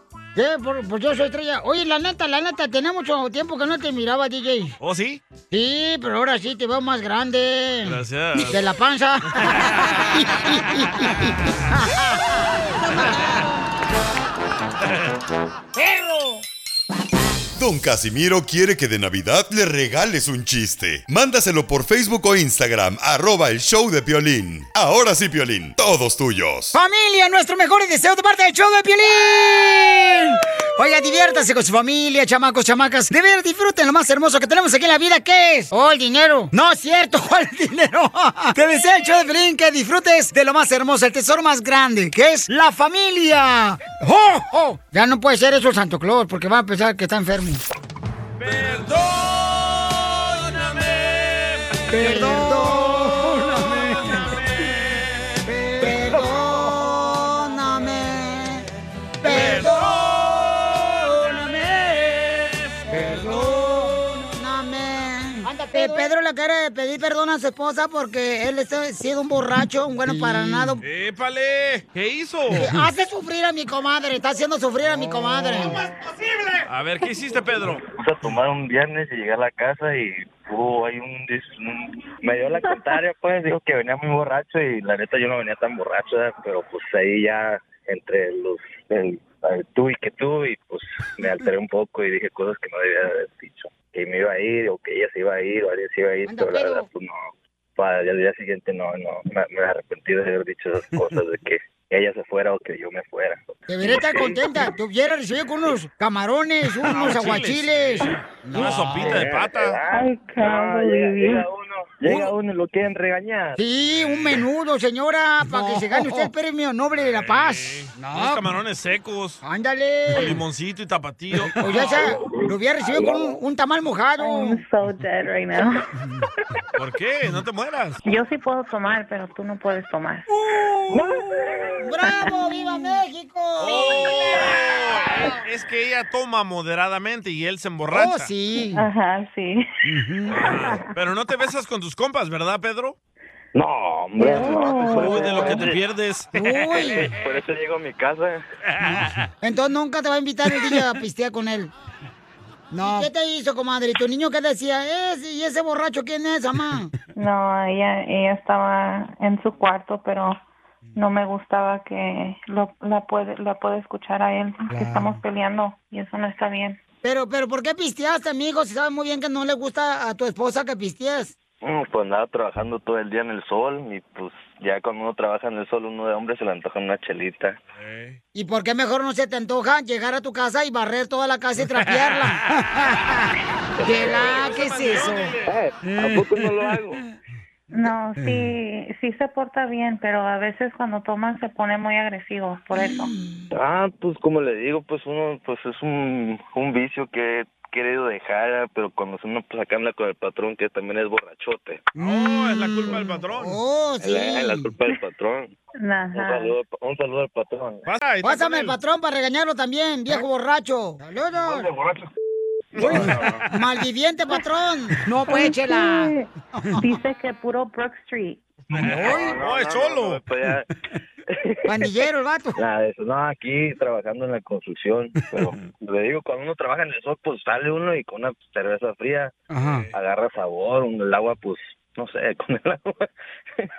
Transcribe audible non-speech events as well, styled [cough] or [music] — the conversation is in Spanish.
¿Qué? Por- Pues yo soy estrella. Oye, la neta, la neta, tenía mucho tiempo que no te miraba, DJ. ¿Oh, sí? Sí, pero ahora sí te veo más grande. Gracias. De [laughs] la panza. ¡Perro! Don Casimiro quiere que de Navidad le regales un chiste. Mándaselo por Facebook o Instagram, arroba el show de Piolín. Ahora sí, Piolín, todos tuyos. Familia, nuestros mejores deseos de parte del show de Piolín. Oiga, diviértase con su familia, chamacos, chamacas. De ver, disfruten lo más hermoso que tenemos aquí en la vida, ¿qué es? Oh, el dinero. No es cierto, [laughs] ¿cuál dinero? Te deseo el show de Piolín que disfrutes de lo más hermoso, el tesoro más grande, que es la familia. ¡Oh, oh! Ya no puede ser eso el Santo Claus, porque va a pensar que está enfermo. Perdóname. Perdóname. Perdóname. Perdóname. Eh, Pedro le quiere pedir perdón a su esposa porque él ha sido un borracho, un bueno para nada. ¡Épale! ¿Qué hizo? Hace sufrir a mi comadre, está haciendo sufrir a mi comadre. A ver, ¿qué hiciste, Pedro? Vamos a tomar un viernes y llegué a la casa y hubo ahí un, dis- un- Me dio la contraria, pues, dijo que venía muy borracho y la neta yo no venía tan borracho, ¿verdad? pero pues ahí ya entre los el eh, tú y que tú, y pues me alteré un poco y dije cosas que no debía haber dicho. Que me iba a ir, o que ella se iba a ir, o alguien se iba a ir, pero la verdad, pues no. Para el día siguiente, no, no, me, me arrepentí de haber dicho esas cosas, de que ella se fuera o que yo me fuera. Te veré estar contenta. Te hubiera recibido con unos camarones, Ah, unos aguachiles. Una sopita de pata. Ay, cabrón. Ah, llega, llega uno, llega uno y lo quieren regañar. Sí, un menudo, señora, para que se gane usted el premio Noble de la Paz. Unos No, camarones secos. Ándale. Con limoncito y tapatío. o [laughs] ya sea, lo hubiera recibido con un, un tamal mojado. so dead right [laughs] now. ¿Por qué? No te mueras. Yo sí puedo tomar, pero tú no puedes tomar. Uh. ¡Bravo! ¡Viva México! Oh, Es que ella toma moderadamente y él se emborracha. Oh, Ajá, sí. Ah, Pero no te besas con tus compas, ¿verdad, Pedro? No, hombre, no. Uy, de lo que te pierdes. Uy. Por eso llego a mi casa. [laughs] Entonces nunca te va a invitar el niño a pistear con él. No. ¿Qué te hizo, comadre? ¿Y tu niño qué decía? ¿Es, ¿Y ese borracho quién es, [laughs] mamá? No, ella, ella estaba en su cuarto, pero no me gustaba que lo, la puede, la puede escuchar a él, que estamos peleando y eso no está bien. Pero, pero, ¿por qué pisteaste, amigo? Si sabes muy bien que no le gusta a tu esposa que pistees. Mm, Pues andaba trabajando todo el día en el sol y pues ya cuando uno trabaja en el sol, uno de hombre se le antoja una chelita. ¿Y por qué mejor no se te antoja llegar a tu casa y barrer toda la casa [laughs] y trapearla? ¿Qué, la, ¿Qué es eso? tampoco no lo hago. No, sí, sí se porta bien, pero a veces cuando toman se pone muy agresivo, por eso. Ah, pues como le digo, pues uno pues es un, un vicio que he querido dejar, pero cuando uno pues acá anda con el patrón que también es borrachote. No, es la culpa del patrón. Oh, Es la, es la culpa del patrón. Un saludo, un saludo al patrón. Pásame el patrón para regañarlo también, ¿Eh? viejo borracho. Saludos. Uy, Malviviente patrón. No, pues, chela. Dice que puro Brook Street. No, es solo. pues, ya, [laughs] Pandillero el vato. nada de eso. No, aquí trabajando en la construcción. Pero le digo, cuando uno trabaja en el sol, pues sale uno y con una cerveza fría Ajá. agarra sabor. un- El agua, pues, no sé, [laughs] con el agua.